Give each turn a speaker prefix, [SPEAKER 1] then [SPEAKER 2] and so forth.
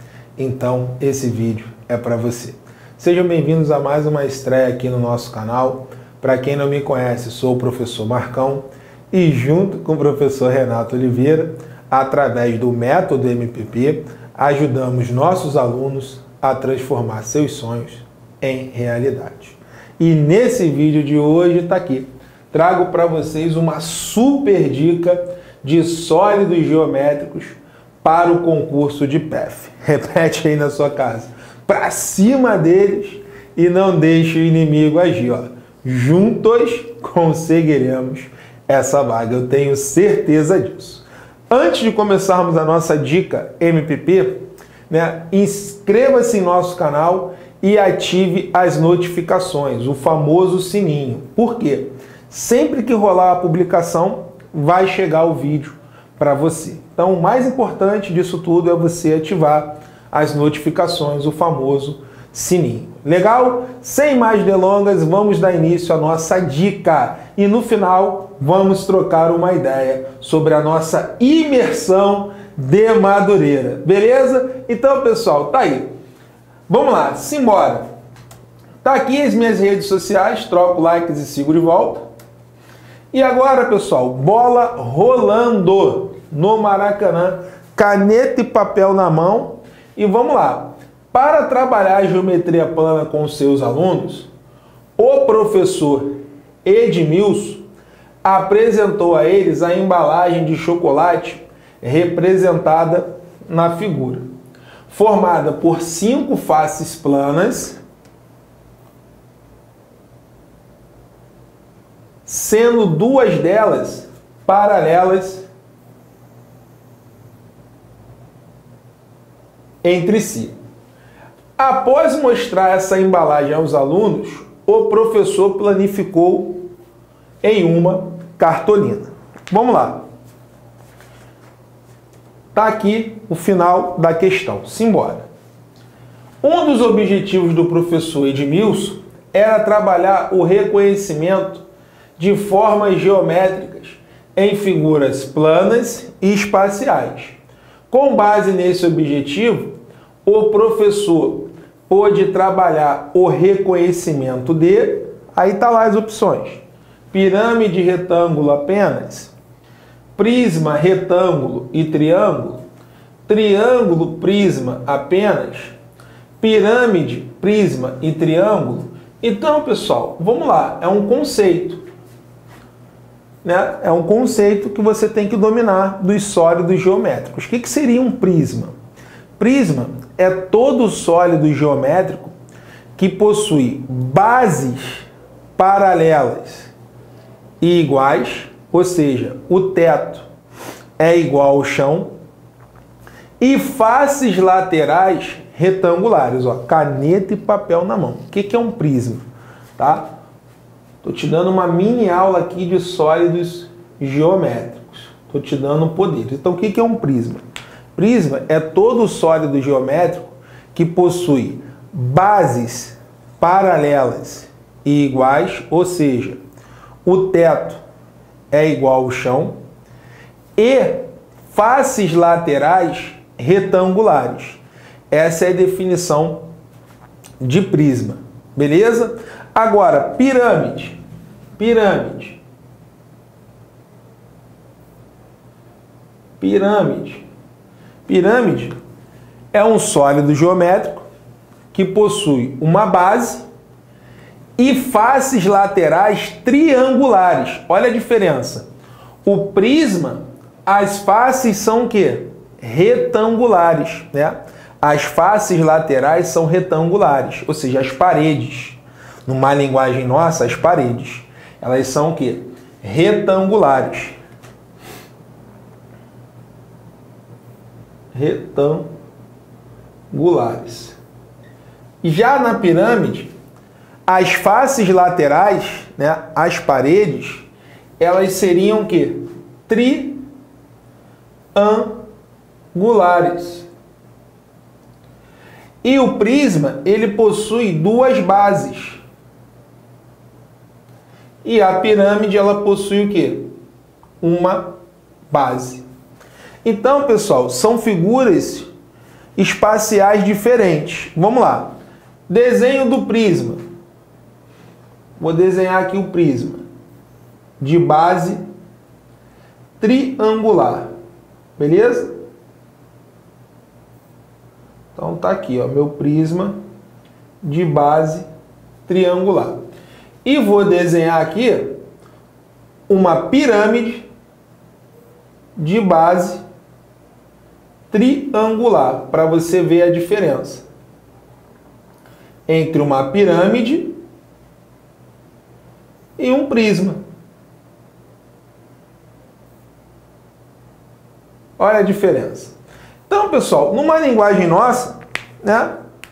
[SPEAKER 1] Então esse vídeo é para você. Sejam bem-vindos a mais uma estreia aqui no nosso canal. Para quem não me conhece, sou o professor Marcão e junto com o professor Renato Oliveira, através do método MPP, ajudamos nossos alunos a transformar seus sonhos em realidade. E nesse vídeo de hoje está aqui, trago para vocês uma super dica de sólidos geométricos para o concurso de PEF. Repete aí na sua casa. Para cima deles e não deixe o inimigo agir. Ó. Juntos conseguiremos essa vaga. Eu tenho certeza disso. Antes de começarmos a nossa dica MPP, né, inscreva-se em nosso canal e ative as notificações, o famoso sininho. Por quê? Sempre que rolar a publicação, vai chegar o vídeo para você. Então, o mais importante disso tudo é você ativar as notificações, o famoso sininho. Legal? Sem mais delongas, vamos dar início à nossa dica e no final vamos trocar uma ideia sobre a nossa imersão de Madureira. Beleza? Então, pessoal, tá aí. Vamos lá, simbora. Tá aqui as minhas redes sociais, troco likes e sigo de volta. E agora, pessoal, bola rolando no Maracanã, caneta e papel na mão. E vamos lá. Para trabalhar a geometria plana com seus alunos, o professor Edmilson apresentou a eles a embalagem de chocolate representada na figura, formada por cinco faces planas sendo duas delas paralelas entre si. Após mostrar essa embalagem aos alunos, o professor planificou em uma cartolina. Vamos lá. Está aqui o final da questão. Simbora. Um dos objetivos do professor Edmilson era trabalhar o reconhecimento de formas geométricas em figuras planas e espaciais. Com base nesse objetivo, o professor pôde trabalhar o reconhecimento de, aí está lá as opções, pirâmide retângulo apenas, prisma retângulo e triângulo, triângulo prisma apenas, pirâmide prisma e triângulo. Então, pessoal, vamos lá, é um conceito né, é um conceito que você tem que dominar dos sólidos geométricos. O que, que seria um prisma? Prisma é todo sólido geométrico que possui bases paralelas e iguais, ou seja, o teto é igual ao chão, e faces laterais retangulares, ó, caneta e papel na mão. O que, que é um prisma? Tá? Estou te dando uma mini aula aqui de sólidos geométricos. Estou te dando poder. Então, o que é um prisma? Prisma é todo sólido geométrico que possui bases paralelas e iguais, ou seja, o teto é igual ao chão e faces laterais retangulares. Essa é a definição de prisma. Beleza? Agora, pirâmide. Pirâmide. Pirâmide. Pirâmide é um sólido geométrico que possui uma base e faces laterais triangulares. Olha a diferença. O prisma, as faces são o quê? Retangulares, né? As faces laterais são retangulares, ou seja, as paredes numa linguagem nossa, as paredes. Elas são o quê? Retangulares. Retangulares. Já na pirâmide, as faces laterais, né, as paredes, elas seriam o quê? Triangulares. E o prisma, ele possui duas bases. E a pirâmide ela possui o quê? Uma base. Então, pessoal, são figuras espaciais diferentes. Vamos lá. Desenho do prisma. Vou desenhar aqui o prisma de base triangular. Beleza? Então tá aqui, ó, meu prisma de base triangular. E vou desenhar aqui uma pirâmide de base triangular, para você ver a diferença entre uma pirâmide e um prisma. Olha a diferença. Então, pessoal, numa linguagem nossa, né?